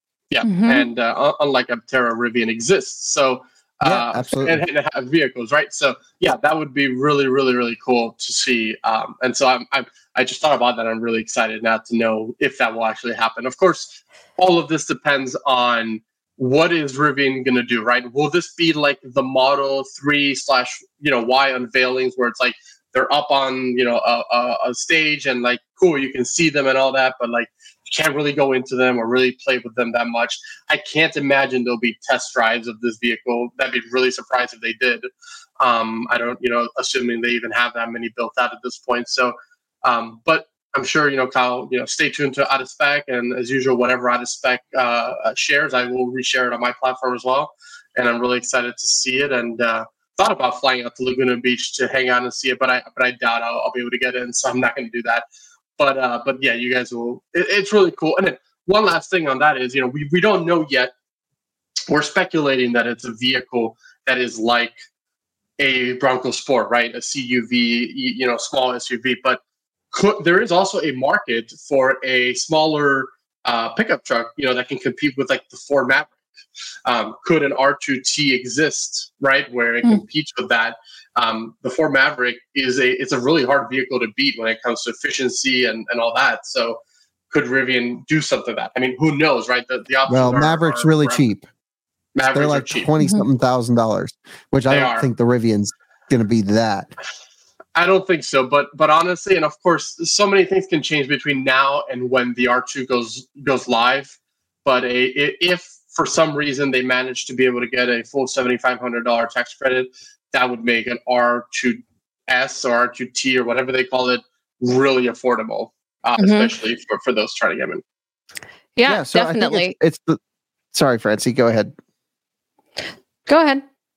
Yeah. Mm-hmm. And uh, unlike Aptera, Rivian exists. So, yeah, uh, absolutely. And, and, have vehicles, right? So, yeah, that would be really, really, really cool to see. Um, and so, I'm, I'm, I just thought about that. I'm really excited now to know if that will actually happen. Of course, all of this depends on what is Rivian going to do, right? Will this be like the Model 3 slash, you know, Y unveilings where it's like they're up on, you know, a, a, a, stage and like, cool, you can see them and all that, but like can't really go into them or really play with them that much. I can't imagine there'll be test drives of this vehicle. That'd be really surprised if they did. Um, I don't, you know, assuming they even have that many built out at this point. So, um, but I'm sure you know Kyle. You know, stay tuned to out of spec, and as usual, whatever out of spec uh, shares, I will reshare it on my platform as well. And I'm really excited to see it. And uh, thought about flying out to Laguna Beach to hang out and see it, but I but I doubt I'll, I'll be able to get in, so I'm not going to do that. But uh, but yeah, you guys will. It, it's really cool. And then one last thing on that is, you know, we we don't know yet. We're speculating that it's a vehicle that is like a Bronco Sport, right? A CUV, you know, small SUV, but could, there is also a market for a smaller uh, pickup truck, you know, that can compete with like the Ford Maverick. Um, could an R2T exist, right, where it mm. competes with that? Um, the Ford Maverick is a it's a really hard vehicle to beat when it comes to efficiency and, and all that. So, could Rivian do something like that? I mean, who knows, right? The, the well, are, Maverick's are really cheap. Mavericks They're like twenty something thousand dollars, which they I don't are. think the Rivian's going to be that. I don't think so, but but honestly, and of course, so many things can change between now and when the R2 goes goes live. But a, if for some reason they manage to be able to get a full seventy five hundred dollar tax credit, that would make an R2S or R2T or whatever they call it really affordable, uh, mm-hmm. especially for, for those trying to get in. Yeah, yeah so definitely. It's, it's the sorry, Francie, go ahead. Go ahead.